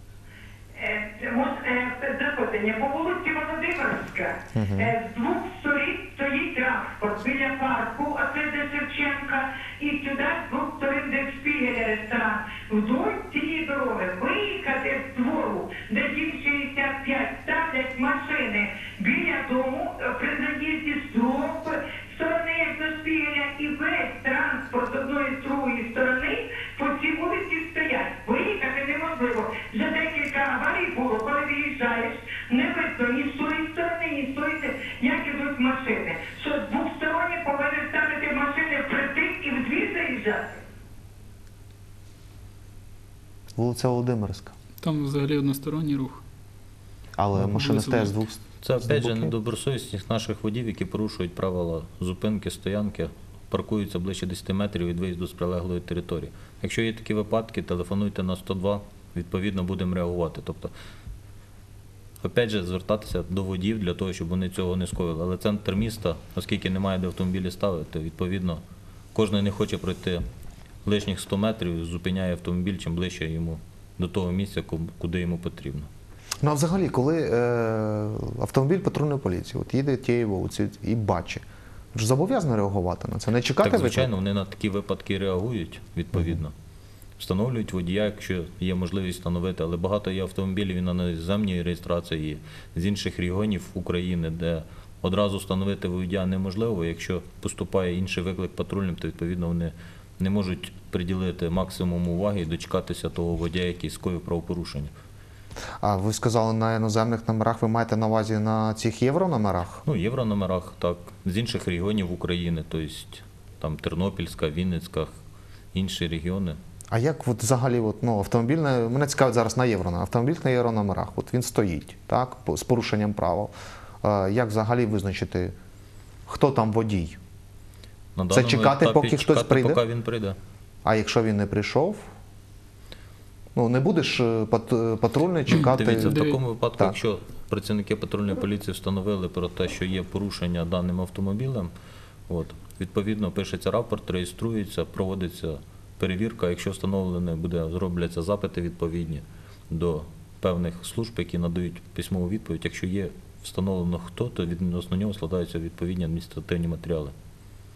Е, Запитання по вулиці Володимирська. Е, З двох сторін стоїть транспорт біля парку, а це де Шевченка, і сюди з двох сторін де Шпігеля ресторан. Вдоль цієї дороги виїхати з двору, де дім 65 ставлять машини біля дому е, при заїзді з сторони як до Шпігеля і весь транспорт з одної з другої сторони по цій вулиці стоять. Виїхати неможливо. Вже декілька аварій було, коли виїжджаєш, не видно ні з тої сторони, ні з тої, як ідуть машини. Що двосторонні повинні ставити машини впритик і в дві заїжджати. Вулиця Володимирська. Там взагалі односторонній рух. Але машини стоять з двох Це з опять же недобросовісність наших водів, які порушують правила зупинки, стоянки, паркуються ближче 10 метрів від виїзду з прилеглої території. Якщо є такі випадки, телефонуйте на 102, відповідно будемо реагувати. Тобто, опять же, звертатися до водів для того, щоб вони цього не скоїли. Але центр міста, оскільки немає де автомобілі ставити, відповідно, кожен не хоче пройти лишніх 100 метрів, зупиняє автомобіль чим ближче йому до того місця, куди йому потрібно. Ну а взагалі, коли е, автомобіль патрульної поліції їде тією вулицею і бачить, ж зобов'язаний реагувати на це. Не чекати Так, звичайно, вони на такі випадки реагують відповідно. Встановлюють водія, якщо є можливість встановити, але багато є автомобілів на наземній реєстрації з інших регіонів України, де одразу встановити водія неможливо. Якщо поступає інший виклик патрульним, то відповідно вони не можуть приділити максимум уваги і дочекатися того водія, який скоїв правопорушення. А ви сказали на іноземних номерах, ви маєте на увазі на цих єврономерах? Ну, єврономерах, так, з інших регіонів України, тобто там Тернопільська, Вінницька, інші регіони. А як от взагалі от, ну, автомобіль, мене цікавить зараз на євро, автомобіль на єврономерах, от він стоїть, так, з порушенням правил. Як взагалі визначити, хто там водій? На Це чекати, етапі поки хтось прийде? Поки він прийде. А якщо він не прийшов? Ну, не будеш е, пат- патрульний чекати. Дивіться, в такому випадку, Так. якщо працівники патрульної поліції встановили про те, що є порушення даним автомобілем, от, відповідно пишеться рапорт, реєструється, проводиться перевірка. Якщо встановлене буде, зробляться запити відповідні до певних служб, які надають письмову відповідь. Якщо є встановлено хто, то відносно нього складаються відповідні адміністративні матеріали.